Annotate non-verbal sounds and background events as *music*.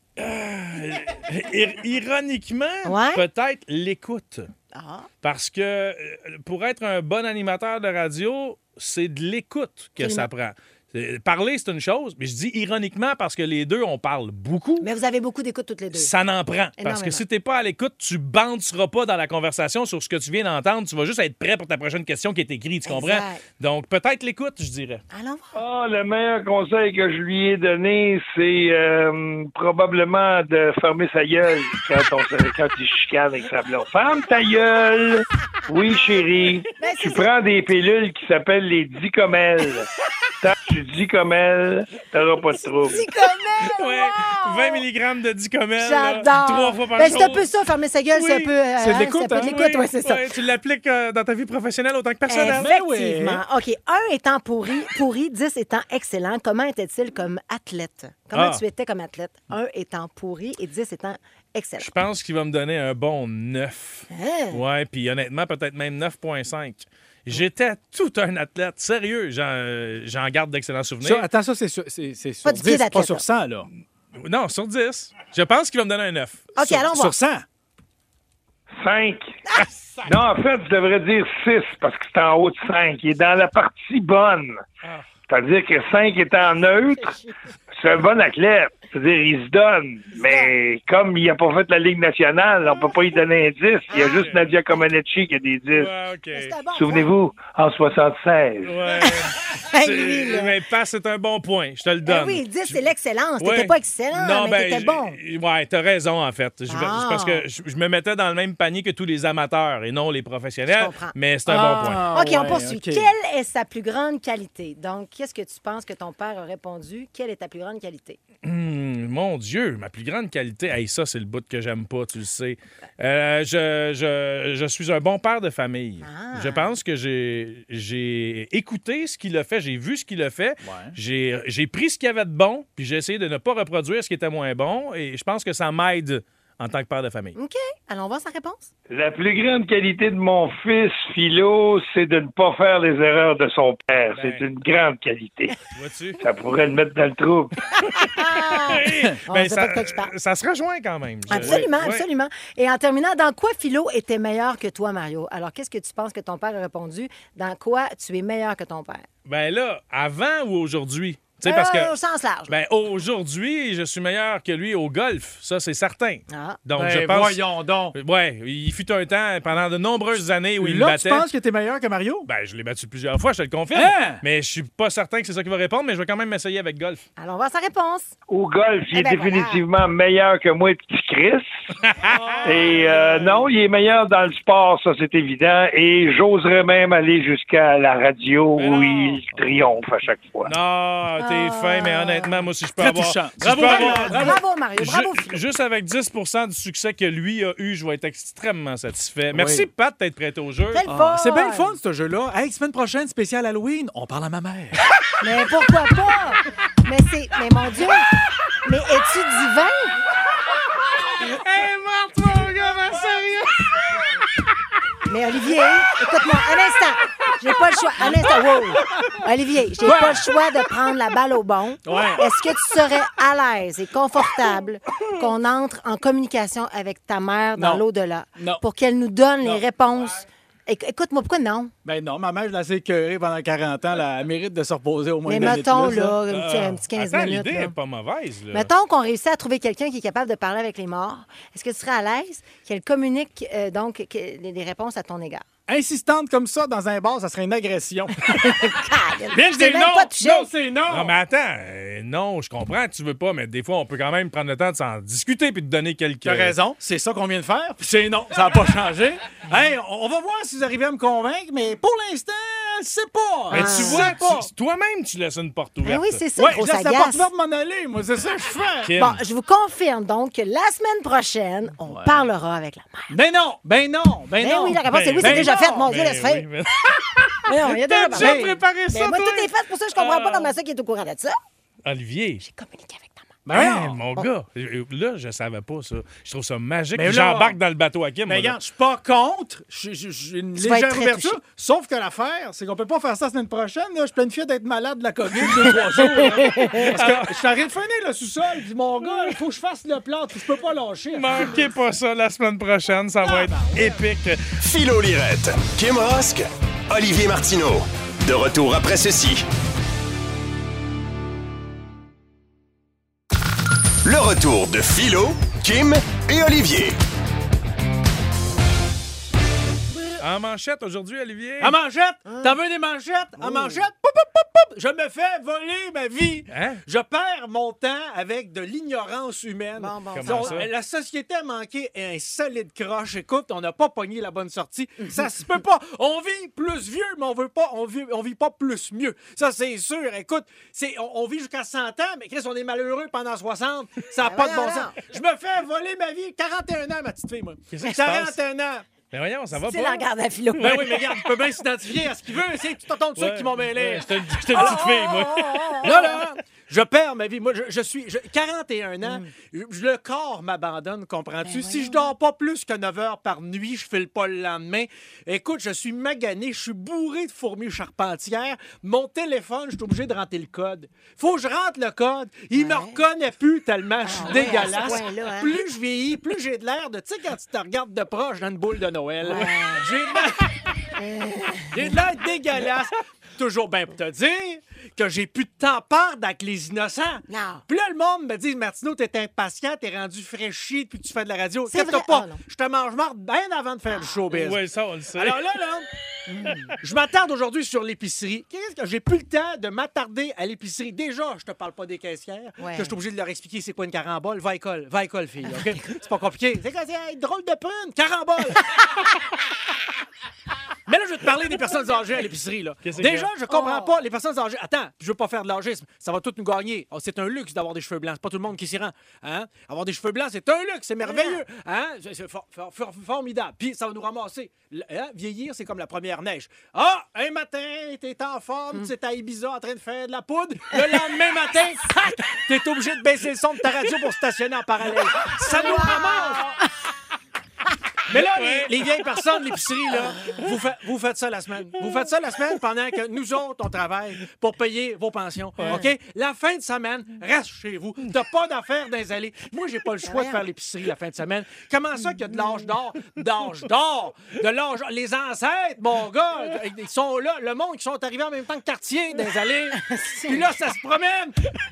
Ir- Ironiquement, Ouais. peut-être l'écoute. Ah. Parce que euh, pour être un bon animateur de radio, c'est de l'écoute que ça prend. C'est- Parler, c'est une chose, mais je dis ironiquement parce que les deux, on parle beaucoup. Mais vous avez beaucoup d'écoute toutes les deux. Ça n'en prend. Parce Énormément. que si t'es pas à l'écoute, tu bandes, tu seras pas dans la conversation sur ce que tu viens d'entendre. Tu vas juste être prêt pour ta prochaine question qui est écrite, tu comprends? Exact. Donc, peut-être l'écoute, je dirais. Allons voir. Ah, le meilleur conseil que je lui ai donné, c'est euh, probablement de fermer sa gueule quand, on, se- quand il chicane avec sa blonde. Ferme ta gueule! Oui, chérie. Ben, tu c'est ça. prends des pilules qui s'appellent les dicomelles. Tant que tu dis comme elle, t'auras pas de trouble. Petit comme elle, Ouais, wow! 20 mg de dicomel. là, J'adore. Trois fois par Ben, jour. C'est un peu ça, fermer sa gueule, Oui. c'est un peu. euh, C'est de hein, l'écoute, ça peut être hein? l'écoute, Oui, ouais, c'est ça. ouais, tu l'appliques euh, dans ta vie professionnelle autant que personnelle. Effectivement. OK. Un étant pourri, pourri, dix étant excellent. Comment était-il comme athlète? Comment Ah. tu étais comme athlète? Un étant pourri et dix étant excellent. Je pense qu'il va me donner un bon 9. Hein? Ouais, puis honnêtement, peut-être même 9,5. J'étais tout un athlète. Sérieux, j'en, euh, j'en garde d'excellents souvenirs. Ça, attends, ça, c'est sur, c'est, c'est sur Pas du pied 10, d'athlète, pas là. sur 100, là. Non, sur 10. Je pense qu'il va me donner un 9. OK, sur, allons voir. Sur 100. Ah, Cinq. Non, en fait, je devrais dire six, parce que c'est en haut de cinq. Il est dans la partie bonne. C'est-à-dire que cinq étant *laughs* neutre, c'est un bon athlète. C'est-à-dire, il se donne. Mais comme il n'a pas fait la Ligue nationale, on ne peut pas lui donner un 10. Il y a juste Nadia Comaneci qui a des 10. Ouais, OK. C'était bon. Souvenez-vous, en 76. Ouais. Hey, *laughs* lui, là. C'est- mais passe, c'est un bon point. Je te le Ben donne. oui, 10, c'est l'excellence. Ouais. T'étais pas excellent, Non, mais ben, t'étais j- bon. Ouais, t'as raison, en fait. Je, je- Ah. Parce que je, je me mettais dans le même panier que tous les amateurs et non les Je professionnels. comprends. Mais c'est un bon point. Ah, OK, on ouais, poursuit. OK. Quelle est sa plus grande qualité? Donc, qu'est-ce que tu penses que ton père a répondu? Quelle est ta plus grande qualité? Hum, mon Dieu, ma plus grande qualité. Hey, ça, c'est le bout que j'aime pas, tu le sais. Euh, je, je- je suis un bon père de famille. Ah. Je pense que j'ai- j'ai écouté ce qu'il a fait, j'ai vu ce qu'il a fait, Ouais. j'ai j'ai pris ce qu'il y avait de bon, puis j'ai essayé de ne pas reproduire ce qui était moins bon, et je pense que ça m'aide en tant que père de famille. OK. Allons voir sa *laughs* réponse. La plus grande qualité de mon fils, Philo, c'est de ne pas faire les erreurs de son père. C'est une grande qualité. Vois-tu? Ça pourrait le mettre dans le trouble. Ah! On Ben, sait ça, pas de quoi tu parles. ça se rejoint quand même. euh, je- Absolument, Ouais. absolument. Et en terminant, dans quoi Philo était meilleur que toi, Mario? Alors, qu'est-ce que tu penses que ton père a répondu? Dans quoi tu es meilleur que ton père? Ben là, avant ou aujourd'hui? Tu sais, parce que. Euh, Au sens large. Ben aujourd'hui, je suis meilleur que lui au golf. Ça, c'est certain. Ah. Donc, Ben, je pense. voyons donc. Ouais, il fut un temps, pendant de nombreuses années, où il me là, battait. tu penses que t'es meilleur que Mario? Ben, je l'ai battu plusieurs fois, je te le confirme. Hein? Mais je suis pas certain que c'est ça qui va répondre, mais je vais quand même m'essayer avec golf. Allons voir sa réponse. Au golf, Eh il est ben voilà. définitivement meilleur que moi, petit Chris. et euh, non, il est meilleur dans le sport, ça c'est évident. Et j'oserais même aller jusqu'à la radio Mais où non. il triomphe à chaque fois. Non, t'es Ah. fin, mais honnêtement, moi, si je peux Très avoir. touchant. si je peux Bravo, avoir- Mario. Bravo, Mario. Bravo, Ju- Philo. Juste avec 10 du succès que lui a eu, je vais être extrêmement satisfait. Merci, Pat, d'être prêt au jeu. Quel Ah, fun! c'est bien le fun, ce jeu-là. Hey, semaine prochaine, spécial Halloween, on parle à ma mère. *laughs* Mais pourquoi pas? Mais c'est. Mais mon Dieu! Mais es-tu divin? Mais Olivier, écoute-moi, un instant. J'ai pas le choix. Un instant. Wow. Olivier, j'ai pas le choix de prendre la balle au bon. Ouais. Est-ce que tu serais à l'aise et confortable qu'on entre en communication avec ta mère dans Non. l'au-delà Non. pour qu'elle nous donne Non. les réponses? Éc- Écoute-moi, pourquoi non? Ben non, ma mère, je l'ai assez écœurée pendant 40 ans. Là, elle mérite de se reposer au moins Mais une minute mettons, plus, là. là, un petit- un petit 15 Ah, Attends, minutes. l'idée là. est pas mauvaise. Là. Mettons qu'on réussit à trouver quelqu'un qui est capable de parler avec les morts. Est-ce que tu serais à l'aise qu'elle communique euh, donc que- les les réponses à ton égard? Insistante comme ça dans un bar, ça serait *laughs* une agression. Bien, je C'est dis même non! pas touché. non, c'est non! Non, mais attends, euh, non, je comprends que tu veux pas, mais des fois, on peut quand même prendre le temps de s'en discuter puis de donner quelques. T'as raison, c'est ça qu'on vient de faire. puis C'est non, ça n'a pas *laughs* changé. Hey, on on va voir si vous arrivez à me convaincre, mais pour l'instant, c'est pas. Mais Je Ben, tu sais vois, pas. tu- toi-même, tu laisses une porte Ben ouverte. oui, c'est ça, Ouais, grosse je laisse la agace. porte ouverte m'en aller, moi, c'est ça que je fais. Kim. Bon, euh, je vous confirme donc que la semaine prochaine, on parlera avec la mère. Ben non, ben non, ben, Ben non. oui, la réponse est oui, ben c'est déjà non, fait. Mon Dieu, Ben laisse faire. oui, mais- Mais on y a déjà parlé. déjà préparé Mais ça, moi, toi? tout est fait. Pour ça, je comprends pas Ah. comment ça qui est au courant de ça. Olivier, Communiquer avec ta mère. Ben hey, non. mon gars, euh, là, je savais pas ça. Je trouve ça magique. Mais Puis là- J'embarque dans le bateau à Kim. moi, Mais là. regarde, je suis pas contre. je- je- J'ai une Tu vas être légère très ouverture. touché. Sauf que l'affaire, c'est qu'on peut pas faire ça la semaine prochaine. Là. Je planifie d'être malade de la COVID deux, trois jours. *laughs* là. Parce que je suis en train de finir le sous-sol. Puis mon gars, il faut que je fasse le plat. puis Je peux pas lâcher. Manquez pas ça la semaine prochaine, ça va être épique. Philo Lirette, Kim Rosk, Olivier Martineau. De retour après ceci. Le retour de Philo, Kim et Olivier. En manchette aujourd'hui, Olivier. À manchette! T'en veux des manchettes? À manchette! Poup, poup, poup, poup! Je me fais voler ma vie! Hein? Je perds mon temps avec de l'ignorance humaine. Bon, bon, Comment On- ça? La société a manqué un solide croche. Écoute, on n'a pas pogné la bonne sortie. Ça se peut pas. On vit plus vieux, mais on veut pas, on vit, on vit pas plus mieux. Ça, c'est sûr. Écoute, c'est, on, on vit jusqu'à 100 ans, mais Chris, on est malheureux pendant 60. Ça n'a Ben pas de bon voyons sens. Je me fais voler ma vie. 41 ans, ma petite fille, moi. Qu'est-ce qui se passe? 41 ans. Mais Ben voyons, ça va C'est la pas. regarde à philo. Ben oui, mais regarde, tu peux bien s'identifier à ce qu'il veut. C'est tu t'entends de ceux Ouais, qui m'ont mêlé. ouais, J'étais une j'étais une petite fille, moi. Là, là, je perds ma vie. Moi, je, je suis je- 41 ans. Je- je- le corps m'abandonne, comprends-tu? Mm. Ben si je dors pas plus que 9 heures par nuit, je file pas le lendemain. Écoute, je suis magané, je suis bourré de fourmis charpentières. Mon téléphone, je suis obligé de rentrer le code. Faut que je rentre le code. Il me reconnaît plus tellement je suis Ah ouais, à ce dégueulasse. point-là, hein? Plus je vieillis, plus j'ai de l'air de... Tu sais, quand tu te regardes de proche dans une boule de Noël, Ouais. j'ai de l'air- j'ai de l'air dégueulasse. Toujours bien pour te dire que j'ai plus de temps à perdre avec les innocents. Non. Puis là, le monde me dit Martineau, t'es impatient, t'es rendu fraîchi depuis que tu fais de la radio. C'est Capte vrai. pas. Ah, non. je te mange mort bien avant de faire du showbiz. Oui, ça, on le sait. ben, Alors là, là, Hmm. je m'attarde aujourd'hui sur l'épicerie. Qu'est-ce que j'ai plus le temps de m'attarder à l'épicerie? Déjà, je te parle pas des caissières, Ouais. que je suis obligé de leur expliquer c'est quoi une carambole. Va à école, va à école, fille, OK? C'est pas compliqué. C'est quoi, c'est hey, drôle de prune, carambole! Mais là, je vais te parler des personnes âgées à l'épicerie. là. Qu'est-ce que Déjà, je comprends Oh. pas les personnes âgées. Attends, je veux pas faire de l'âgisme. Ça va tout nous gagner. Oh, c'est un luxe d'avoir des cheveux blancs. C'est pas tout le monde qui s'y rend. Hein? Avoir des cheveux blancs, c'est un luxe. C'est merveilleux. Hein? C'est c'est for- for- for- formidable. Puis ça va nous ramasser. Le- hein? Vieillir, c'est comme la première neige. Ah, un matin, t'es en forme, tu es à Ibiza en train de faire de la poudre. Le lendemain matin, sac, t'es obligé de baisser le son de ta radio pour stationner en parallèle. Ça nous ramasse. Mais là, les, les vieilles personnes de l'épicerie, là, vous, fa- vous faites ça la semaine. Vous faites ça la semaine pendant que nous autres, on travaille pour payer vos pensions. OK? La fin de semaine, reste chez vous. T'as pas d'affaires dans les allées. Moi, j'ai pas le choix de faire l'épicerie la fin de semaine. Comment ça qu'il y a de l'âge d'or? D'âge d'or! De l'âge. Les ancêtres, mon gars, ils sont là. Le monde, ils sont arrivés en même temps que quartier dans les allées. Puis là, ça se promène.